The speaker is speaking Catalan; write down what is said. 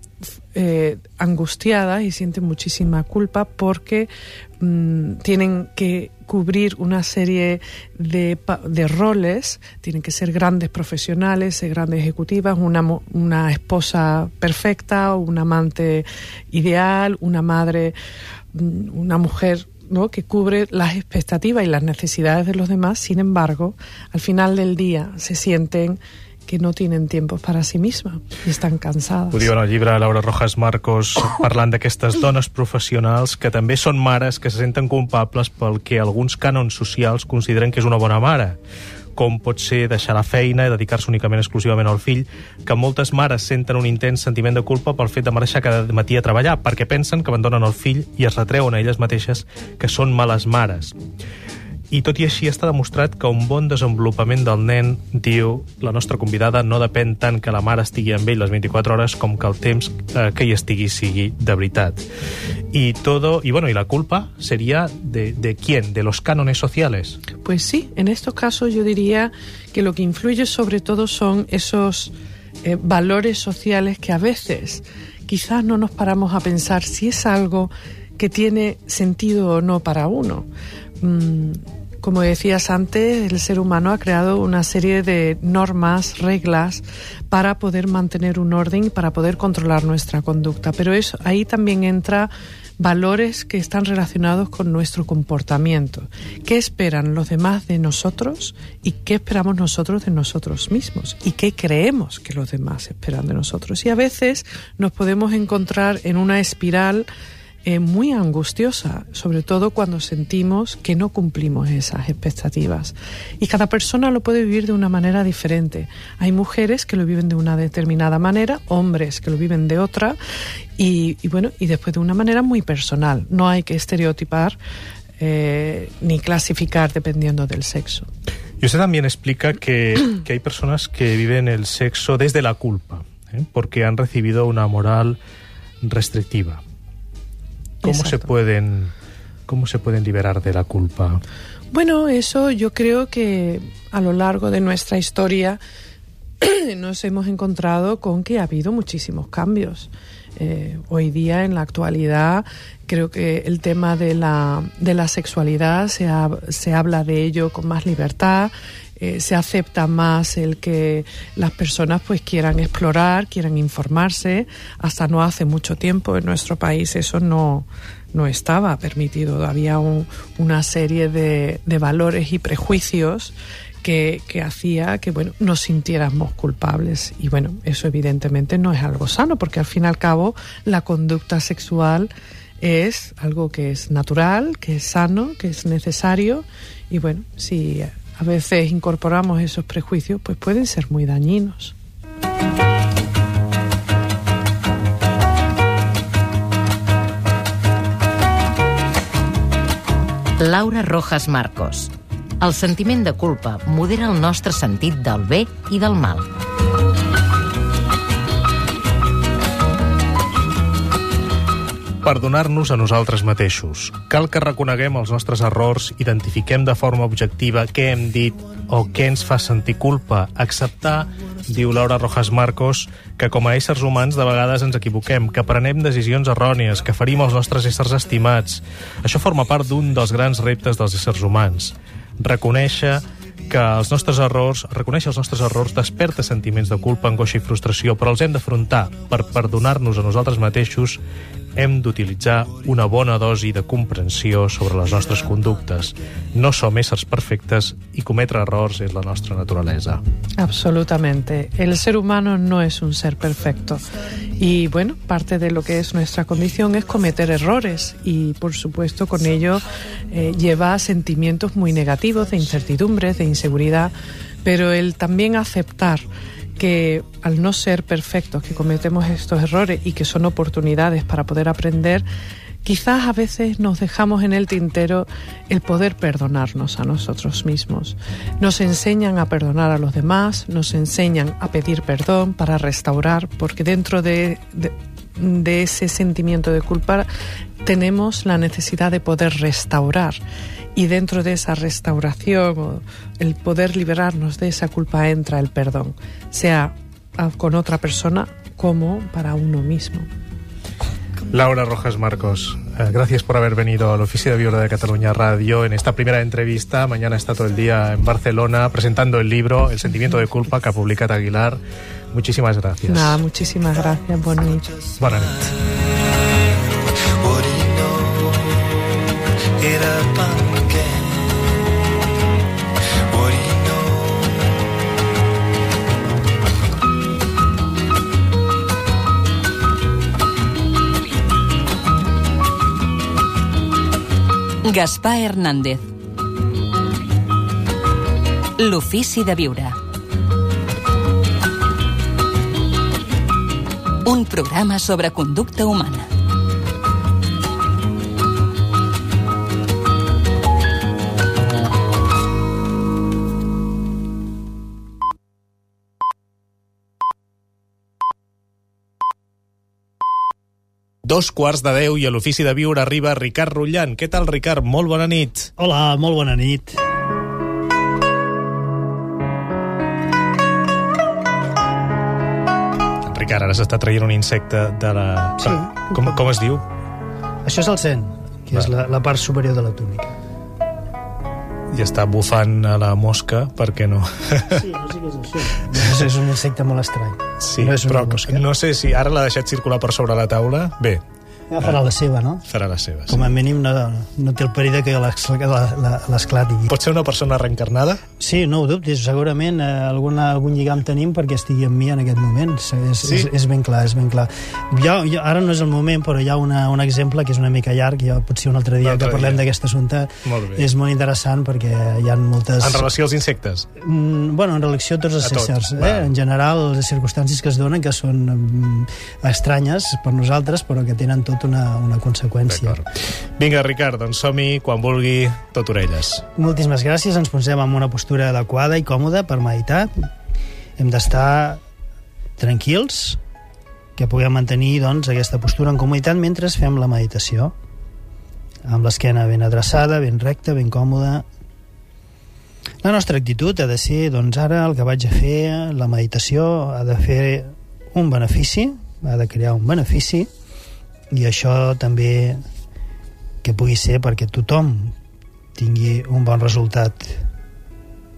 eh, angustiadas y sienten muchísima culpa porque mmm, tienen que cubrir una serie de, de, roles, tienen que ser grandes profesionales, ser grandes ejecutivas, una, una esposa perfecta, una amante ideal, una madre, una mujer ¿no? que cubre las expectativas y las necesidades de los demás, sin embargo, al final del día se sienten que no tienen tiempo para sí misma i estan cansades. Ho diu en el llibre Laura Rojas Marcos parlant d'aquestes dones professionals que també són mares que se senten culpables pel que alguns cànons socials consideren que és una bona mare com pot ser deixar la feina i dedicar-se únicament exclusivament al fill, que moltes mares senten un intens sentiment de culpa pel fet de marxar cada matí a treballar, perquè pensen que abandonen el fill i es retreuen a elles mateixes que són males mares. I tot i així està demostrat que un bon desenvolupament del nen, diu la nostra convidada, no depèn tant que la mare estigui amb ell les 24 hores com que el temps eh, que hi estigui sigui de veritat. Y todo, y bueno, y la culpa sería de, de quién, de los cánones sociales. Pues sí, en estos casos yo diría que lo que influye sobre todo son esos eh, valores sociales que a veces quizás no nos paramos a pensar si es algo que tiene sentido o no para uno. Mm, como decías antes, el ser humano ha creado una serie de normas, reglas para poder mantener un orden para poder controlar nuestra conducta. Pero eso, ahí también entra valores que están relacionados con nuestro comportamiento. ¿Qué esperan los demás de nosotros y qué esperamos nosotros de nosotros mismos? ¿Y qué creemos que los demás esperan de nosotros? Y a veces nos podemos encontrar en una espiral eh, muy angustiosa, sobre todo cuando sentimos que no cumplimos esas expectativas. Y cada persona lo puede vivir de una manera diferente. Hay mujeres que lo viven de una determinada manera, hombres que lo viven de otra, y, y bueno, y después de una manera muy personal. No hay que estereotipar eh, ni clasificar dependiendo del sexo. Y usted también explica que, que hay personas que viven el sexo desde la culpa, ¿eh? porque han recibido una moral restrictiva. ¿Cómo se pueden cómo se pueden liberar de la culpa? Bueno, eso yo creo que a lo largo de nuestra historia nos hemos encontrado con que ha habido muchísimos cambios. Eh, hoy día, en la actualidad, creo que el tema de la, de la sexualidad se, ha- se habla de ello con más libertad. Eh, se acepta más el que las personas pues quieran explorar, quieran informarse. Hasta no hace mucho tiempo en nuestro país eso no, no estaba permitido. Había un- una serie de, de valores y prejuicios que, que hacía que bueno nos sintiéramos culpables y bueno eso evidentemente no es algo sano porque al fin y al cabo la conducta sexual es algo que es natural que es sano que es necesario y bueno si a veces incorporamos esos prejuicios pues pueden ser muy dañinos Laura Rojas Marcos. El sentiment de culpa modera el nostre sentit del bé i del mal. Perdonar-nos a nosaltres mateixos. Cal que reconeguem els nostres errors, identifiquem de forma objectiva què hem dit o què ens fa sentir culpa. Acceptar, diu Laura Rojas Marcos, que com a éssers humans de vegades ens equivoquem, que prenem decisions errònies, que ferim els nostres éssers estimats. Això forma part d'un dels grans reptes dels éssers humans. Reconèixer que els nostres errors, reconèixer els nostres errors desperta sentiments de culpa, angoixa i frustració, però els hem d'afrontar. Per perdonar-nos a nosaltres mateixos hem d'utilitzar una bona dosi de comprensió sobre les nostres conductes. No som éssers perfectes i cometre errors és la nostra naturalesa. Absolutamente. El ser humano no es un ser perfecto. Y bueno, parte de lo que es nuestra condición es cometer errores y por supuesto con ello eh, lleva sentimientos muy negativos de incertidumbres, de inseguridad, pero el también aceptar que al no ser perfectos, que cometemos estos errores y que son oportunidades para poder aprender, quizás a veces nos dejamos en el tintero el poder perdonarnos a nosotros mismos. Nos enseñan a perdonar a los demás, nos enseñan a pedir perdón para restaurar, porque dentro de, ese sentimiento de culpa tenemos la necesidad de poder restaurar y dentro de esa restauración o el poder liberarnos de esa culpa entra el perdón, sea con otra persona como para uno mismo. Laura Rojas Marcos, eh, gracias por haber venido al Oficio de Viura de Cataluña Radio en esta primera entrevista. Mañana está todo el día en Barcelona presentando el libro El sentimiento de culpa que ha publicado Aguilar. Muchísimas gracias. Nada, muchísimas gracias. Buenas noches. Bona nit. Gaspar Hernández. L'ofici de viure. Un programa sobre conducta humana. Dos quarts de deu i a l'Ofici de Viure arriba Ricard Rullant. Què tal, Ricard? Molt bona nit. Hola, molt bona nit. Ricard, ara s'està traient un insecte de la... Sí. Com, com es diu? Això és el cent, que és Va. la, la part superior de la túnica. I està bufant a la mosca, perquè no? Sí, no sé què és això. És, és un insecte molt estrany. Sí, no és però no sé si ara l'ha deixat circular per sobre la taula. Bé, Ja farà la seva, no? farà les seves. Com a mínim no, no té el perill que la- la- l'esclati. Pot ser una persona reencarnada? Sí, no ho dubtis, segurament eh, alguna, algun lligam tenim perquè estigui amb mi en aquest moment. És, Sí? és, és ben clar, és ben clar. Jo, jo, ara no és el moment, però hi ha una, un exemple que és una mica llarg, ja potser un altre dia Un altre que parlem d'aquest assumpte. Molt. És molt interessant perquè hi ha moltes... En relació als insectes? Mm, bueno, en relació a tots els A éssers. va. Eh? En general, les circumstàncies que es donen que són mm, estranyes per nosaltres, però que tenen tot una, una conseqüència. Vinga, Ricard, doncs som-hi quan vulgui tot orelles. Moltíssimes gràcies. Ens posem en una postura adequada i còmoda per meditar. Hem d'estar tranquils, que puguem mantenir doncs, aquesta postura en comoditat mentre fem la meditació. Amb l'esquena ben adreçada, ben recta, ben còmoda. La nostra actitud ha de ser, doncs ara el que vaig a fer, la meditació ha de fer un benefici, ha de crear un benefici, i això també que pugui ser perquè tothom tingui un bon resultat.